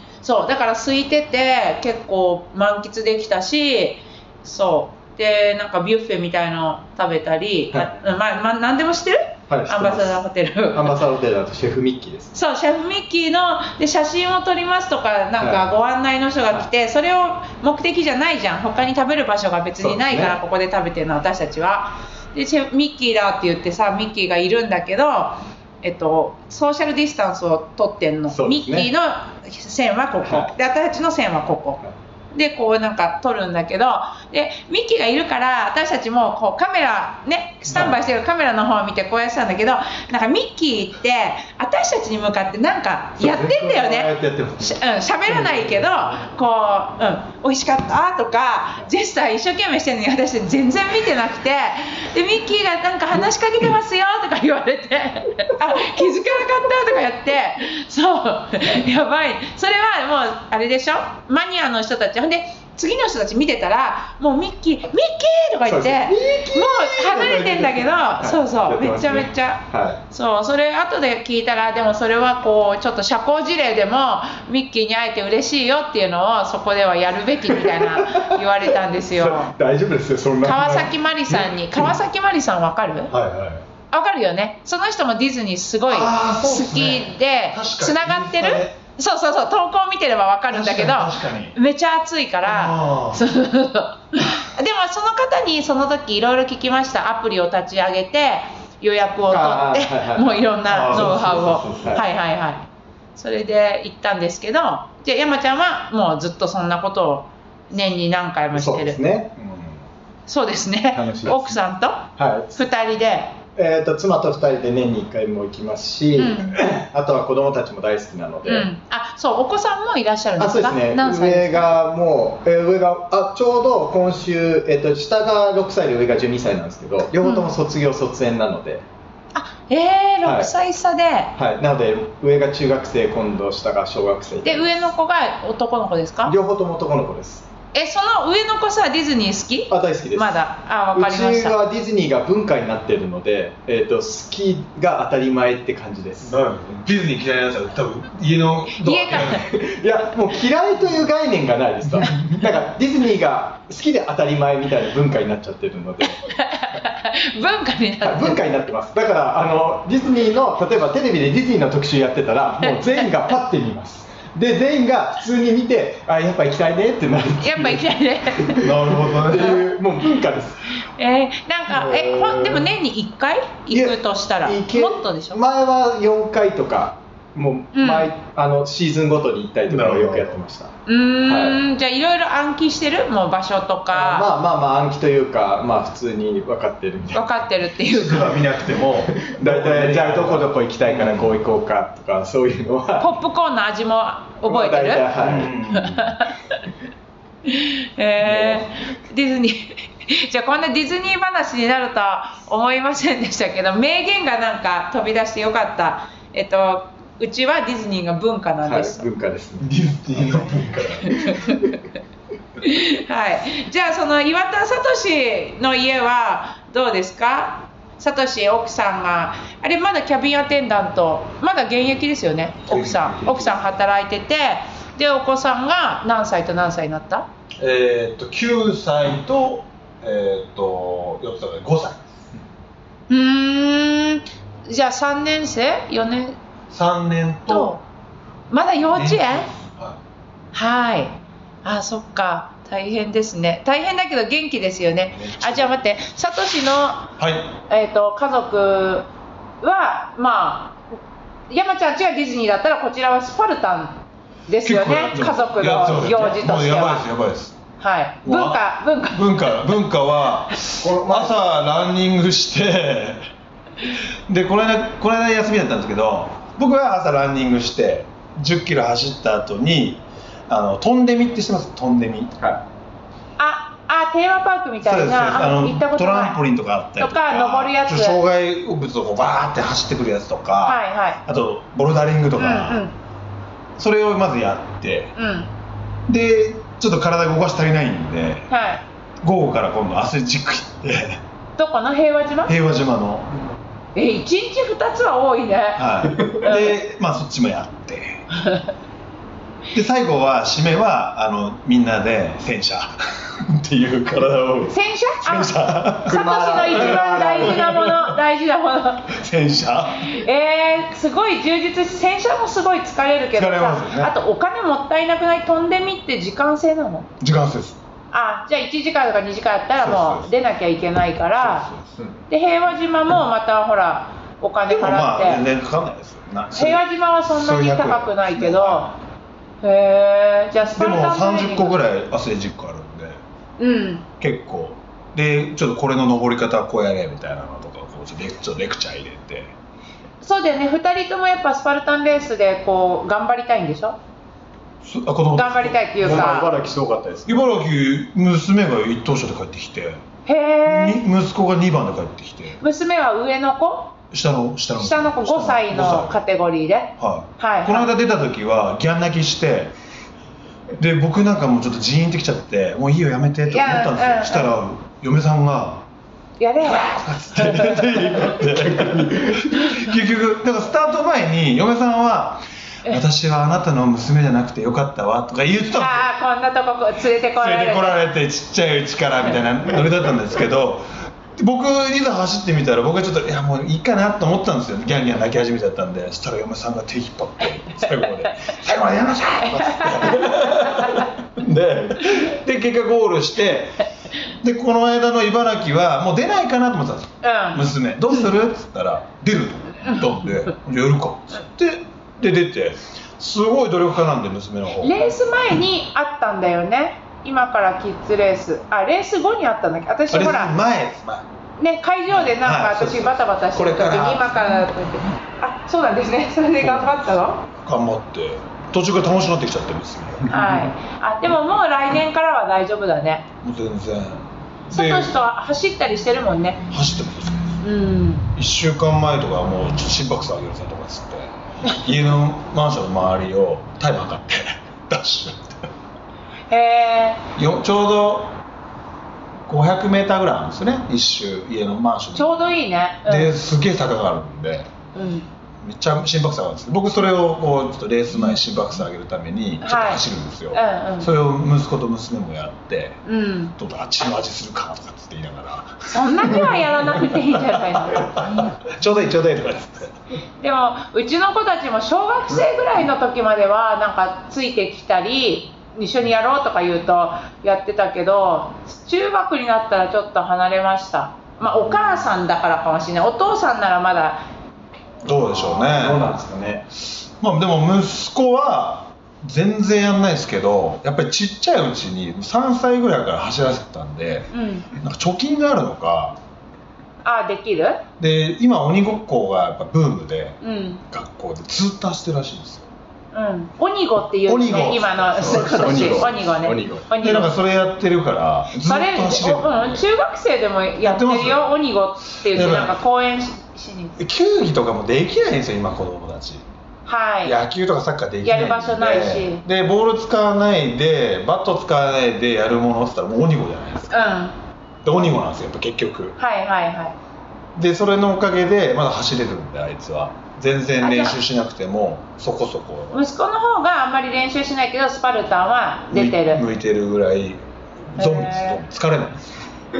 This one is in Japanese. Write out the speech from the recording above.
そうだから空いてて結構満喫できたしそうでなんかビュッフェみたいの食べたり、はいあまあまあ何でも知ってる、はい知ってますアンバサダーホテル アンバサダーホテルだとシェフミッキーですそうシェフミッキーので写真を撮りますとかなんかご案内の人が来て、それを目的じゃないじゃん他に食べる場所が別にないかそうら、ですねここで食べてるの私たちはでシェフミッキーだって言ってさミッキーがいるんだけどえっと、ソーシャルディスタンスを取ってんの、そうでミッすキねーの線はここ、はいで私たちの線はここ、でこうなんか撮るんだけどでミッキーがいるから私たちもこうカメラねスタンバイしてるカメラの方を見てこうやってたんだけどなんかミッキーって私たちに向かってなんかやってんだよやねってやってますしうん、喋らないけどこう、うん、美味しかったとかジェスチャー一生懸命してるのに私全然見てなくてでミッキーがなんか話しかけてますよとか 言われてあ気づかなかったとかやってそうやばいそれはもうあれでしょマニアの人たちほんで次の人たち見てたらもうミッキー「ミッキー!」とか言ってそうですもう離れてんだけど、はいそうそう、やってめまちすゃねめちゃ、はそうそれ後で聞いたらでもそれはこうちょっと社交辞令でもミッキーに会えて嬉しいよっていうのをそこではやるべきみたいな言われたんです よ大丈夫ですよそんな川崎麻里さんに川崎麻里さんわかるわはいはいかるよねその人もディズニーすごいあーそうっ好すねきで確かにつながってるインスタでそうそうそう投稿見てればわかるんだけど確かに確かめちゃ暑いからあーそうでもその方にその時いろいろ聞きましたアプリを立ち上げて予約を取あって、ーはいはいもういろんなあーノウハウそうそをうそうそうはははいいはいそれで行ったんですけどじゃあ山ちゃんはもうずっとそんなことを年に何回もしそてうるですね、そうですね楽しいです奥さんとはい2人でえー、と妻と2人で年に1回も行きますし、うん あとは子供たちも大好きなので、うん、あそうお子さんもいらっしゃるんであそすうでかすね何歳で上すかがもう、えー上があちょうど今週、えー、と下が6歳で上が12歳なんですけど両方とも卒業、卒園なので、あえー、はい6歳差で、はい、なので上が中学生今度下が小学生で上の子が男の子ですか両方とも男の子ですえその上の子さディズニー好きあ大好きですまだあわかりまうしちたはディズニーが文化になってるので、えー、と好きが当たり前って感じですディズニー嫌いなやつは多分家の家からいやもう嫌いという概念がないで すかなんかディズニーが好きで当たり前みたいな文化になっちゃってるので文化になはいって文化になってますだからあのディズニーの例えばテレビでディズニーの特集やってたらもう全員がパッて見ますで全員が普通に見てあやっぱ行きたいねってなるやっぱいきなりね なるほどってねいうもう文化ですえー、なんかえほんでも年に1回行くとしたらいもやいけっとでしょ前は4回とかもううん毎、あのシーズンごとに行ったりとかをよくやってましたうーん、じゃあいろいろ暗記してるもう場所とか、まあまあまあ暗記というかまあ普通に分かってるみたい分なかってるって いう地図かは見なくても大体じゃあどこどこ行きたいからうんこう行こうかとかそういうのポはップコーンの味も覚えてる、まあ大体はい、えー、ディズニー じゃあこんなディズニー話になるとは思いませんでしたけど名言がなんか飛び出してよかったえっとうちはディズニーが文化なんはですい、文化ですねディズニーの文化はい、じゃあその岩田聡の家はどうですか聡奥さんがあれまだキャビンアテンダントまだ現役ですよね奥さん奥さん働いててでお子さんが何歳と何歳になったえーっと9歳とえーっと4歳5歳うーんじゃあ3年生4年3年ととまだ幼稚園ははいあそっか大変ですね大変だけど元気ですよねあじゃあ待ってサトシのいはいえー、と家族はまあ山ちゃんちはディズニーだったらこちらはスパルタンですよね家結構やって族るやってのます行事ともうしてやばいですは、やばいですはい、もう文化文化文化文化は朝ランニングしてでこの間この間休みだったんですけど僕は朝ランニングして1 0キロ走った後にあの飛んでみってしてます飛んでみはああテーマパークみそうたでいすそうですなあ行ったことトないランポリンとかあったりとか登るやつ障害物をこうバーって走ってくるやつとか、はいはいあとボルダリングとか、うそれをまずやってんうんうんでちょっと体動かし足りないんではい午後から今度アスレチック行って どこの平和島平和島の、え1日2つは多いねはい、 で、まあ、そっちもやってで最後は締めはあのみんなで戦車 っていう体を洗車あ戦サ車トシの一番大事なも の大事なもの戦車えー、すごい充実し洗車もすごい疲れるけど疲れますよねあとお金もったいなくない飛んでみって時間制なの時間差ですあじゃあ1時間とか2時間やったらもそうそうそうう出なきゃいけないからそうそうそうで平和島もまたほらお金でもまあ払全って、然かかんないですよな平和島はそんなに数百高くないけどへえじゃあスでパルもタン30個ぐいらいアスレチックあるんでうん結構でちょっとこれの登り方はこうやれみたいなのとかこうちょっとレクちょっとレクチャー入れてそうだよね2人ともやっぱスパルタンレースでこう頑張りたいんでしょそあ子 供頑張りたいっていうか茨城すごかったです茨城娘が一等賞で帰ってきてへにえ息子が2番で帰ってきて娘は上の子下の下の下の子5歳のカテゴリーではい、はいこの間出た時はギャン泣きしてで僕なんかもうちょっとジーンってきちゃってもういいよやめてと思ったんですいやうんうよんしたら嫁さんがや れよ結局だからスタート前に嫁さんは「ええ私はあなたの娘じゃなくてよかったわ」とか言ってたんですよああこんなとこ連れてこられ連るれてこられてちっちゃいうちからみたいなノリだったんですけど僕いざ走ってみたら僕はちょっといやもういいかなと思ったんですよギャンギャン泣き始めちゃったんでそしたら嫁さんが手引っ張って最後 まで「最後までやめましょう!」とかってでで結果ゴールしてでこの間の茨城はもう出ないかなと思ってたんですようん娘「どうする?」っつったら「出る」と思ったんで「やるか」っつってで出てすごい努力家なんで娘の方レース前にあったんだよね今からキッズレースあレース後にあったんだけどあ私れほ前らです前ね会場でなんはかいそうそう私バタバタしてる時これからに今からだって言ってあそうなんですね それで頑張ったの頑張って途中から楽しくなってきちゃってますよはいあでももう来年からは大丈夫だねもう全然サトシとで走ったりしてるもんね走ってますうん1週間前とかはもうちょっと心拍数上げるさとかっつって家のマンションの周りをタイム測って ダッシュっへえてよちょうど 500m ぐらいあるんですよね1周家のマンシちョンょうどいいねにですげえ坂があるんでうん、うんめっちゃ心拍数上がるんですけど僕それをこうちょっとレース前心拍数上げるためにちょっと走るんですよ、はいうんうんそれを息子と娘もやってうん、どうだあっちの味するかとかっつって言いながら そんなにはやらなくていいんじゃないのちょうどいいちょうどいいとかっつってでもうちの子たちも小学生ぐらいの時まではなんかついてきたり一緒にやろうとか言うとやってたけど中学になったらちょっと離れましたまあお母さんだからかもしれないお父さんならまだどうでしょうねどうなんですかねまあでも息子は全然やんないですけどやっぱりちっちゃいうちに3歳ぐらいから走らせてたんでうんなんか貯金があるのかああできるで今鬼ごっこがやっぱブームでうん学校でずっと走ってるらしいんですようん鬼子っていうね鬼子今のそうそう 年鬼子鬼子ね鬼子鬼でなんか子それやってるからずっとそれ走れるおうん中学生でもやってやってるまよ鬼子って言ってなんか公演ししに球技とかもできないんですよ今子供たちはい野球とかサッカーできないんでやる場所ないしでボール使わないでバット使わないでやるものっつったらもう鬼子じゃないですかうんはで鬼子なんですよやっぱ結局いはいはいでそれのおかげでまだ走れるんであいつは全然練習しなくてもそこそこ息子の方があんまり練習しないけどスパルタンは出てる向い向いてるぐらいゾンビですへーゾンビ疲れないです